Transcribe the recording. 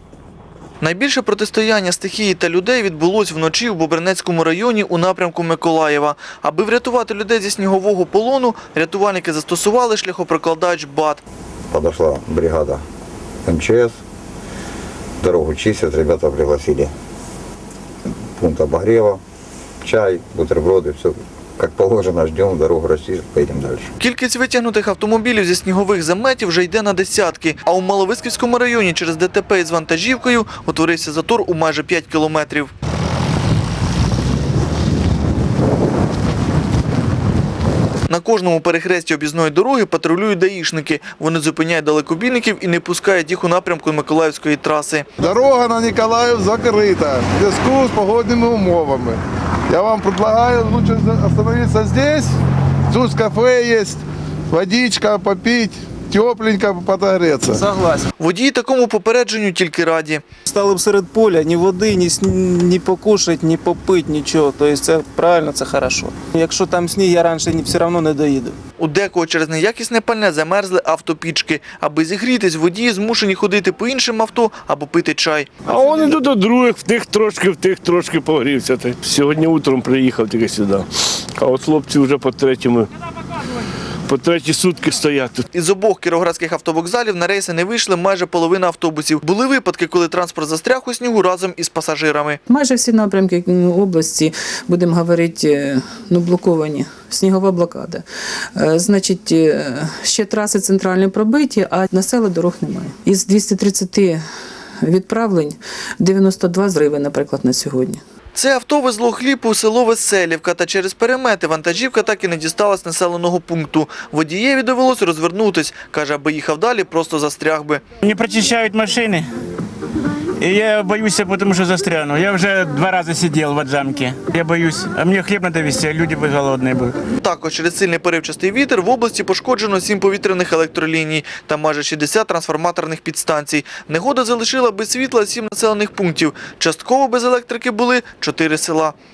Найбільше протистояння стихії та людей відбулось вночі в Бобринецькому районі у напрямку Миколаєва. Аби врятувати людей зі снігового полону, рятувальники застосували шляхопрокладач БАТ. подошла бригада МЧС, дорогу чистят, ребята пригласили пункт обогрева, чай, бутерброды, все як положено, ждемо, дорогу Росії, поїдемо далі. Кількість витягнутих автомобілів зі снігових заметів вже йде на десятки. А у Маловисківському районі через ДТП із вантажівкою утворився затор у майже 5 кілометрів. На кожному перехресті об'їзної дороги патрулюють даїшники. Вони зупиняють далекобійників і не пускають їх у напрямку Миколаївської траси. Дорога на Ніколаїв закрита в зв'язку з погодними умовами. Я вам предлагаю лучше остановитися здесь. Тут кафе є, водичка попить, тепленько подогреться. Согласен. Водії такому попередженню тільки раді. Стали б серед поля ні води, ні, ні покушать, ні попить, нічого. Тобто це правильно, це хорошо. Якщо там сніг, я раніше все одно не доїду. У декого через неякісне пальне замерзли автопічки. Аби зігрітись, водії змушені ходити по іншим авто або пити чай. А он іду до других, в тих трошки, в тих трошки погрівся. Сьогодні утром приїхав тільки сюди. А от хлопці вже по третьому, по треті сутки стоять тут. Із обох кіровоградських автовокзалів на рейси не вийшли майже половина автобусів. Були випадки, коли транспорт застряг у снігу разом із пасажирами. Майже всі напрямки області, будемо говорити, е, ну, блоковані. Снігова блокада. Е, Значить, е, ще траси центральні пробиті, а населення дорог немає. Із 230 відправлень 92 зриви, наприклад, на сьогодні. Це авто везло хліб у село Веселівка, та через перемети вантажівка так і не дісталась населеного пункту. Водієві довелось розвернутись. Каже, аби їхав далі, просто застряг би. Не причищають машины. И я боюсь, потому что застряну. Я уже два раза сидел в отжамке. Я боюсь. А мне хлеб надо везти, а люди бы голодные будут. Також через сильний поривчастий вітер в області пошкоджено 7 повітряних електроліній та майже 60 трансформаторних підстанцій. Негода залишила без світла 7 населених пунктів. Частково без електрики були 4 села.